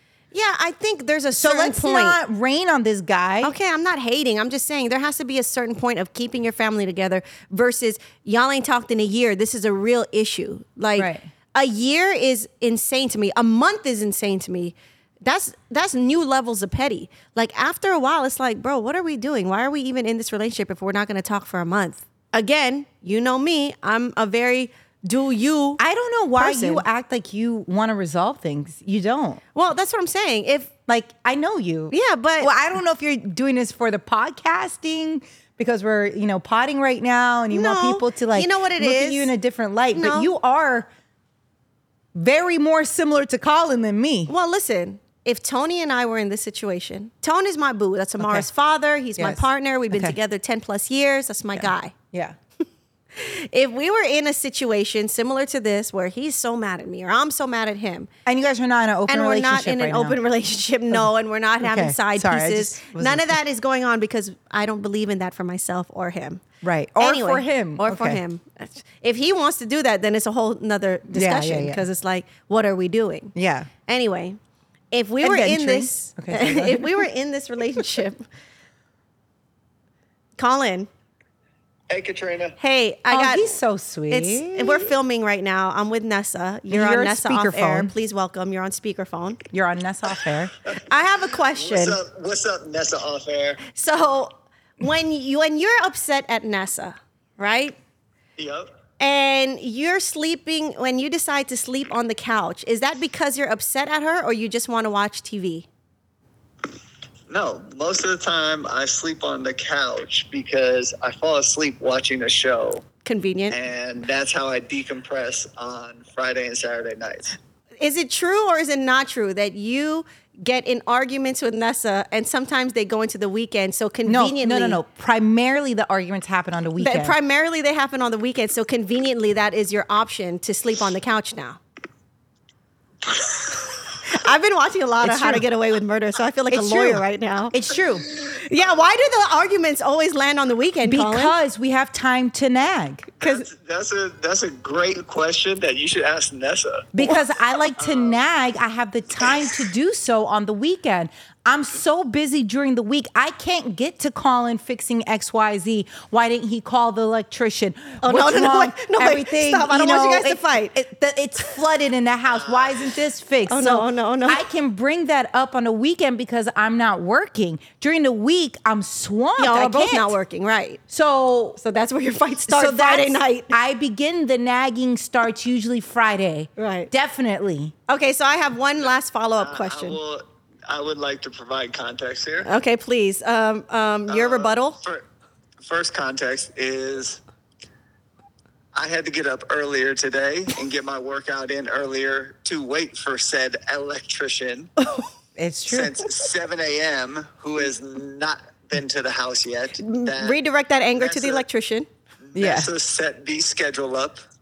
yeah, I think there's a So certain let's point. not rain on this guy. Okay, I'm not hating. I'm just saying there has to be a certain point of keeping your family together versus y'all ain't talked in a year. This is a real issue. Like Right. a year is insane to me. A month is insane to me. That's that's new levels of petty. Like after a while, it's like, bro, what are we doing? Why are we even in this relationship if we're not gonna talk for a month? Again, you know me. I'm a very do you I don't know why Person. you act like you want to resolve things. You don't. well, that's what I'm saying. If Like I know you. Yeah, but- well, I don't know if you're doing this for the podcasting because we're you know potting right now, and you want No. people to like You know what it look at is? you in a different light. But No. you are very more similar to Colin than me. Well, listen, if Tony and I were in this situation, Tony is my boo. That's Amara's father. He's my Yes. partner. We've been Okay. together 10 plus years. That's my guy. Yeah, if we were in a situation similar to this where he's so mad at me or I'm so mad at him, And you guys are not in an open and we're relationship. not in an right open now. relationship, no, and we're not having Okay, side sorry, I pieces. just wasn't- None of that is going on because I don't believe in that for myself or him. Right. Or Anyway, for him. Or for Okay. him. If he wants to do that, then it's a whole nother yeah, discussion yeah. because it's like, what are we doing? Yeah. Anyway, if we were in Adventuring. this, Okay, sorry, go ahead. if we were in this relationship, Colin, Hey, Katrina. hey, I oh, got. he's so sweet. It's we're filming right now. I'm with Nessa. You're, You're on on Nessa off air. speakerphone. Please welcome. You're on speakerphone. You're on Ness off air. I have a question. What's up? What's up, Nessa off air? So when you when you're upset at Nessa, right? Yep. And you're sleeping when you decide to sleep on the couch. Is that because you're upset at her or you just want to watch TV? No, most of the time I sleep on the couch because I fall asleep watching a show, Convenient. and that's how I decompress on Friday and Saturday nights. Is it true or is it not true that you get in arguments with Nessa and sometimes they go into the weekend? So No, conveniently, no, no, no. Primarily, the arguments happen on the That weekend. primarily they happen on the weekend. So conveniently, that is your option to sleep on the couch now. I've been watching a lot of It's How to true. Get Away with Murder, so I feel like a It's lawyer true. right now. it's true yeah, why do the arguments always land on the weekend? Colin? because we have time to nag. That's, that's a that's a great question that you should ask Nessa. because I like to nag. I have the time to do so on the weekend. I'm so busy during the week. I can't get to Colin fixing XYZ. Why didn't he call the electrician? Oh, no, What's no, no, wrong? wait, no, wait, Everything, stop. I don't want you guys to it- fight. It, the, it's flooded in the house. Why isn't this fixed? Oh, no, oh, no, oh, no. I can bring that up on the weekend because I'm not working. During the week, I'm swamped. y'all I are both can't. not working, right? So So that's where your fight starts Friday that's- night. I begin the nagging starts usually Friday. Right. Definitely. Okay, so I have one last follow up I- question. Uh, I, will, I would like to provide context here. okay, please. Um, um, your Uh, rebuttal. Fir- First context is I had to get up earlier today and get my workout in earlier to wait for said electrician It's true. since 7 a.m. who has not been to the house yet. That Redirect that anger to the Nessa- electrician. Yeah. Nessa set the schedule up